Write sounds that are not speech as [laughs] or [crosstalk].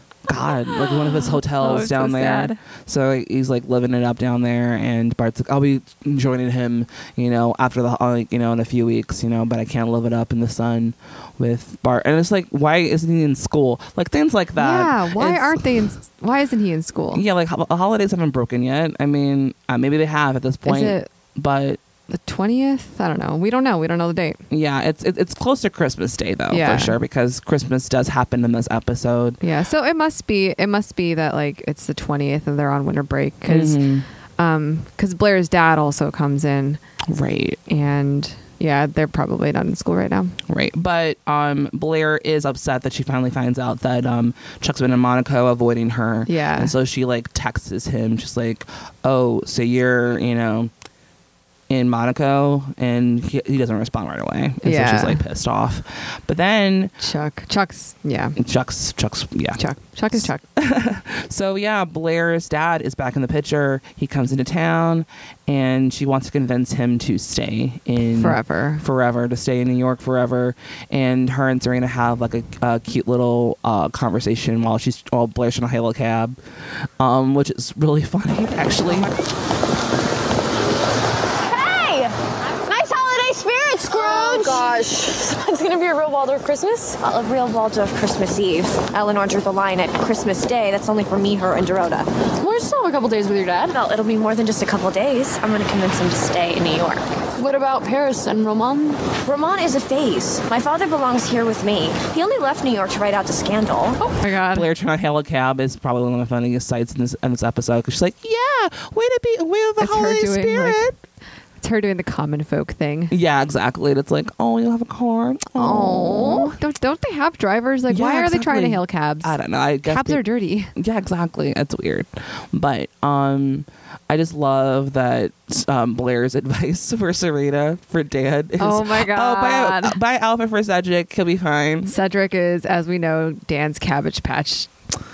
God, like one of his hotels [laughs] Oh, so down there. sad. So he's like living it up down there, and Bart's like, "I'll be joining him, you know, after the uh, like, you know, in a few weeks, you know, but I can't live it up in the sun with Bart." And it's like, why isn't he in school? Like things like that. yeah. Why It's- aren't they? In, why isn't he in school? Yeah, like ho- holidays haven't broken yet. I mean, uh, maybe they have at this point, it- but The twentieth? I don't know. We don't know. We don't know the date. Yeah, it's it, it's close to Christmas Day though Yeah. for sure because Christmas does happen in this episode. Yeah. So it must be. It must be that like it's the twentieth and they're on winter break because Mhm. because Blair's dad also comes in Right, and yeah, they're probably not in school right now. right. But um, Blair is upset that she finally finds out that um Chuck's been in Monaco avoiding her. Yeah. and so she like texts him just like, "Oh, so you're you know." In Monaco, and he, he doesn't respond right away, and so Yeah. she's like pissed off. But then Chuck. Chuck's. Yeah. Chuck's Chuck's yeah Chuck. Chuck is [laughs] Chuck. So yeah, Blair's dad is back in the picture. He comes into town, and she wants to convince him to stay in Forever. forever to stay in New York forever. And her and Serena have like a, a cute little uh, conversation while she's while Blair's in a halo cab, um, which is really [laughs] funny actually. Hey! Nice holiday spirit, Scrooge! Oh, gosh. It's gonna be a real Waldorf Christmas. A real Waldorf Christmas Eve. Eleanor drew the line at Christmas Day. That's only for me, her, and Dorota. We're still have a couple days with your dad. Well, it'll be more than just a couple days. I'm gonna convince him to stay in New York. What about Paris and Roman? Ramon is a phase. My father belongs here with me. He only left New York to write out the scandal. Oh my God. Blair trying to hail a cab is probably one of the funniest sights in this, in this episode because she's like, "Yeah, way to be, way of the It's her Holy doing, like- Spirit." It's her doing the common folk thing. yeah, exactly. And it's like, "Oh, you'll have a car." Oh, don't don't they have drivers? Like, Yeah, why are they trying to exactly. hail cabs? I don't know. I guess Cabs peop- are dirty. Yeah, exactly. That's weird. But um I just love that um Blair's [laughs] advice for Serena for dad is Oh my God. Oh, buy, buy Alpha for Cedric, he'll be fine. Cedric is, as we know, Dan's Cabbage Patch